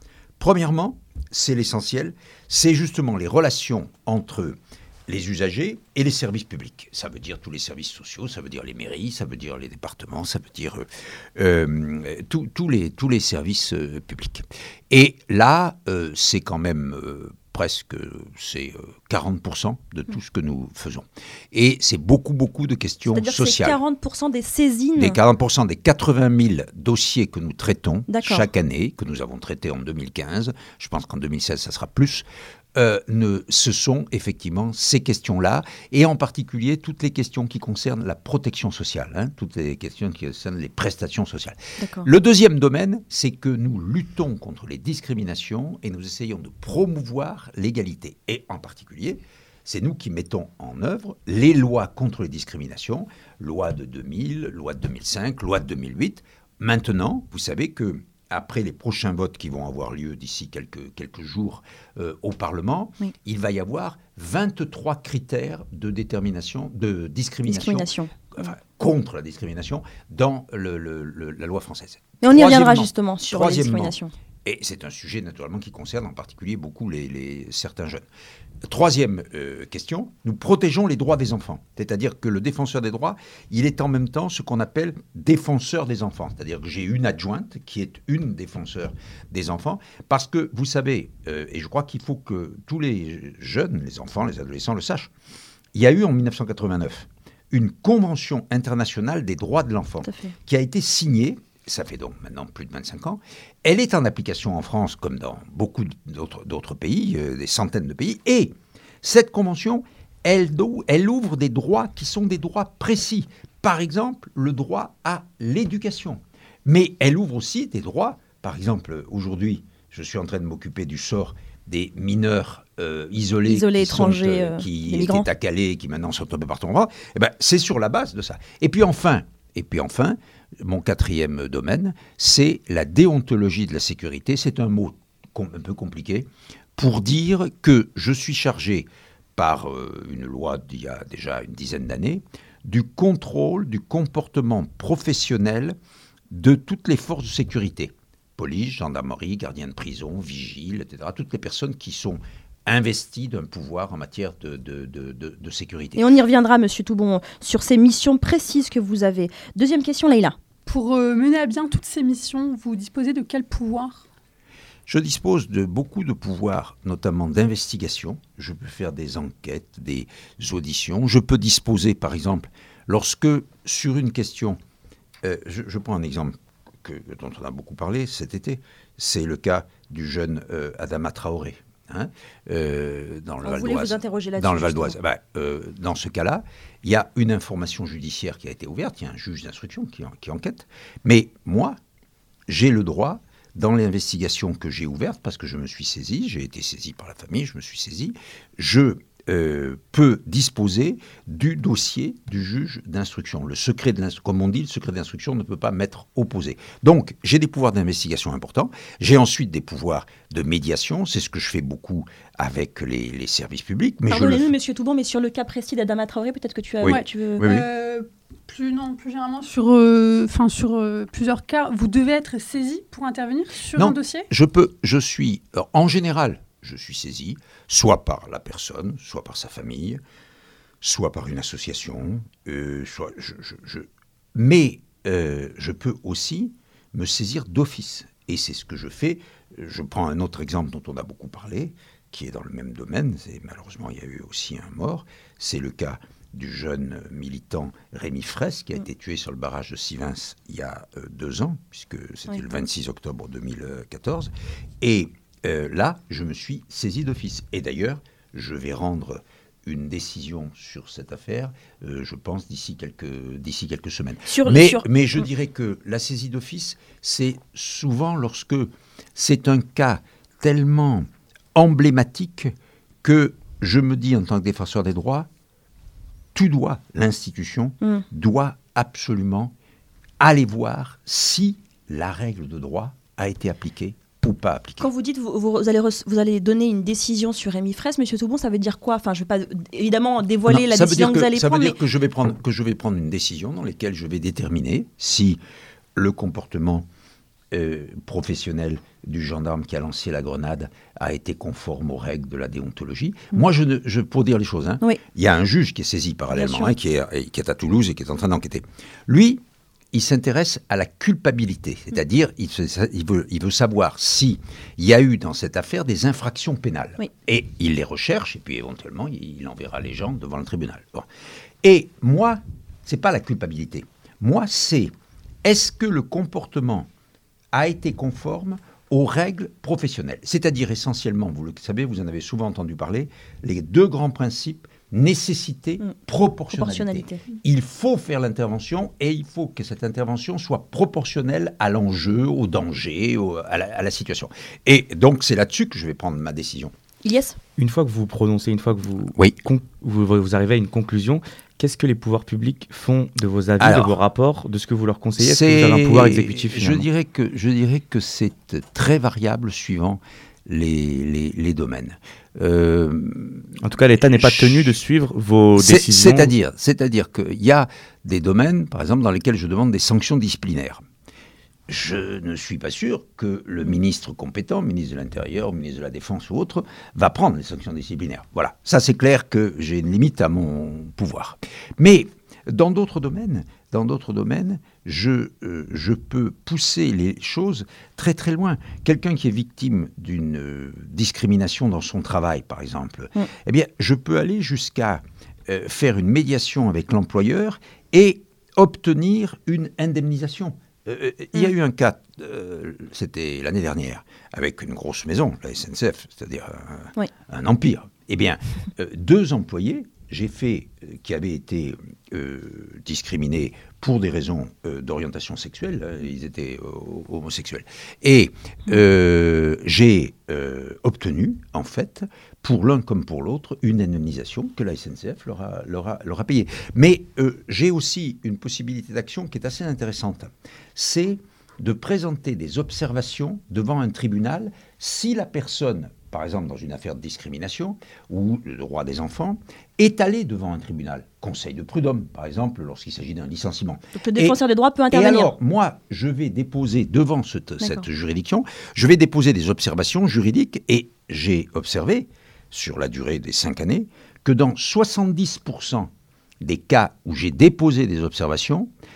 Premièrement, c'est l'essentiel, c'est justement les relations entre les usagers et les services publics. Ça veut dire tous les services sociaux, ça veut dire les mairies, ça veut dire les départements, ça veut dire euh, euh, tous- les, services euh, publics. Et là, c'est quand même presque c'est euh, 40% de tout ce que nous faisons. Et c'est beaucoup, beaucoup de questions C'est-à-dire que c'est sociales. 40% des saisines. Des 40% des 80 000 dossiers que nous traitons chaque année, que nous avons traités en 2015, je pense qu'en 2016 ça sera plus, euh, ne, ce sont effectivement ces questions-là, et en particulier toutes les questions qui concernent la protection sociale, hein, toutes les questions qui concernent les prestations sociales. Le deuxième domaine, c'est que nous luttons contre les discriminations et nous essayons de promouvoir l'égalité. Et en particulier, c'est nous qui mettons en œuvre les lois contre les discriminations, loi de 2000, loi de 2005, loi de 2008. Maintenant, vous savez que après les prochains votes qui vont avoir lieu d'ici quelques, quelques jours euh, au Parlement, Oui. il va y avoir 23 critères de détermination, de discrimination, Discrimination. enfin, contre la discrimination dans le- le- le- la loi française. Et on y reviendra justement sur troisièmement, discriminations. Et c'est un sujet naturellement qui concerne en particulier beaucoup les, les- certains jeunes. Troisième euh, question, nous protégeons les droits des enfants. C'est-à-dire que le défenseur des droits, il est en même temps ce qu'on appelle défenseur des enfants. C'est-à-dire que j'ai une adjointe qui est une défenseur des enfants. Parce que vous savez, euh, et je crois qu'il faut que tous les jeunes, les enfants, les adolescents le sachent, il y a eu en 1989 une convention internationale des droits de l'enfant qui a été signée, ça fait donc maintenant plus de 25 ans, elle est en application en France comme dans beaucoup d'autres pays, euh, des centaines de pays, et cette convention, elle, do- elle ouvre des droits qui sont des droits précis. Par exemple, le droit à l'éducation. Mais elle ouvre aussi des droits, par exemple, aujourd'hui, je suis en train de m'occuper du sort des mineurs euh, isolés, Isolés, qui étrangers, euh, euh, qui étaient à Calais, qui maintenant sont un peu partout en France. Eh ben, c'est sur la base de ça. Et puis enfin, et puis enfin, mon quatrième domaine, c'est la déontologie de la sécurité. C'est un mot un peu compliqué pour dire que je suis chargé par euh, une loi d'il y a déjà une dizaine d'années du contrôle du comportement professionnel de toutes les forces de sécurité. Police, gendarmerie, gardien de prison, vigile, etc. Toutes les personnes qui sont investies d'un pouvoir en matière de, de- de- de- de sécurité. Et on y reviendra, Monsieur Toubon, sur ces missions précises que vous avez. Deuxième question, Leïla. Pour euh, mener à bien toutes ces missions, vous disposez de quel pouvoir? Je dispose de beaucoup de pouvoirs, notamment d'investigation. Je peux faire des enquêtes, des auditions. Je peux disposer, par exemple, lorsque sur une question, euh, je, je prends un exemple que, dont on a beaucoup parlé cet été, c'est le cas du jeune euh, Adama Traoré. Hein, euh, dans le Val d'Oise. vous interroger là-dessus. Dans le Val d'Oise. Euh, dans ce cas-là, il y a une information judiciaire qui a été ouverte, il y a un juge d'instruction qui, en- qui enquête. Mais moi, j'ai le droit, dans les investigations que j'ai ouvertes, parce que je me suis saisi, j'ai été saisi par la famille, je me suis saisi, je euh, peux disposer du dossier du juge d'instruction. Le secret de l'instruction, comme on dit, le secret d'instruction ne peut pas m'être opposé. Donc, j'ai des pouvoirs d'investigation importants. J'ai ensuite des pouvoirs de médiation. C'est ce que je fais beaucoup avec les, les services publics. Mais je le Pardonnez-nous, Monsieur Toubon, mais sur le cas précis d'Adama Traoré, peut-être que tu as, Oui. tu veux. Oui, oui. Euh, Plus, non, plus généralement, sur, euh, enfin, sur euh, plusieurs cas, vous devez être saisi pour intervenir sur Non. un dossier? Je peux, je suis, alors, en général, je suis saisi, soit par la personne, soit par sa famille, soit par une association, euh, soit je, je- je- mais euh, je peux aussi me saisir d'office. Et c'est ce que je fais. Je prends un autre exemple dont on a beaucoup parlé, qui est dans le même domaine. C'est malheureusement il y a eu aussi un mort. C'est le cas du jeune militant Rémi Fraisse qui a été tué sur le barrage de Sivins il y a euh, deux ans, puisque c'était Oui. le 26 octobre 2014. Et euh, là, je me suis saisi d'office. Et d'ailleurs, je vais rendre une décision sur cette affaire, euh, je pense, d'ici quelques, d'ici quelques semaines. Sur, Mais, sur- mais je dirais que la saisie d'office, c'est souvent lorsque c'est un cas tellement emblématique que je me dis en tant que défenseur des droits, tu dois, l'institution, Mm. doit absolument aller voir si la règle de droit a été appliquée ou pas appliquée. Quand vous dites vous, vous allez vous allez donner une décision sur Rémi Fraisse, Monsieur Toubon, ça veut dire quoi? Enfin, je ne vais pas évidemment dévoiler Non, la ça veut décision que, vous allez ça prendre, veut mais dire que je vais prendre que je vais prendre une décision dans laquelle je vais déterminer si le comportement euh, professionnel du gendarme qui a lancé la grenade a été conforme aux règles de la déontologie. Moi, je, ne, je pour dire les choses, hein, Mm. Oui. il y a un juge qui est saisi parallèlement, hein, qui, est, qui est à Toulouse et qui est en train d'enquêter. Lui, il s'intéresse à la culpabilité, c'est-à-dire il, veut, il veut savoir si il y a eu dans cette affaire des infractions pénales. Oui. Et il les recherche et puis éventuellement il, il enverra les gens devant le tribunal. Bon. Et moi, c'est pas la culpabilité. Moi, c'est est-ce que le comportement a été conforme aux règles professionnelles? C'est-à-dire essentiellement, vous le savez, vous en avez souvent entendu parler, les deux grands principes, nécessité, Mm. proportionnalité. proportionnalité. Il faut faire l'intervention et il faut que cette intervention soit proportionnelle à l'enjeu, au danger, au- à, la, à la situation. Et donc c'est là-dessus que je vais prendre ma décision. Ilyes Une fois que vous prononcez, une fois que vous, Oui. con- vous, vous arrivez à une conclusion, qu'est-ce que les pouvoirs publics font de vos avis, Alors, de vos rapports, de ce que vous leur conseillez? Est-ce que vous avez un pouvoir exécutif Je finalement? dirais que je dirais que c'est très variable suivant les, les, les domaines. Euh, En tout cas, l'État n'est pas tenu de suivre vos décisions. C'est-à-dire, c'est-à-dire qu'il y a des domaines, par exemple, dans lesquels je demande des sanctions disciplinaires. Je ne suis pas sûr que le ministre compétent, ministre de l'Intérieur, ministre de la Défense ou autre, va prendre les sanctions disciplinaires. Voilà, ça c'est clair que j'ai une limite à mon pouvoir. Mais dans d'autres domaines, dans d'autres domaines, je, euh, je peux pousser les choses très très loin. Quelqu'un qui est victime d'une euh, discrimination dans son travail, par exemple, Mm. eh bien, je peux aller jusqu'à euh, faire une médiation avec l'employeur et obtenir une indemnisation. Euh, il y a Mm. eu un cas, euh, c'était l'année dernière, avec une grosse maison, la SNCF, c'est-à-dire un, Oui. un empire. Eh bien, euh, deux employés, j'ai fait, euh, qui avaient été euh, discriminés pour des raisons euh, d'orientation sexuelle, euh, ils étaient homosexuels. Et euh, j'ai obtenu, en fait, pour l'un comme pour l'autre, une indemnisation que la SNCF leur a, leur a, leur a payée. Mais j'ai aussi une possibilité d'action qui est assez intéressante. C'est de présenter des observations devant un tribunal si la personne, par exemple dans une affaire de discrimination ou le droit des enfants, est allée devant un tribunal. Conseil de prud'homme, par exemple, lorsqu'il s'agit d'un licenciement. Donc le défenseur des droits peut Et intervenir. alors, moi, je vais déposer devant cette, juridiction, je vais déposer des observations juridiques et j'ai observé, sur la durée des cinq années, que dans 70% des cas où j'ai déposé des observations,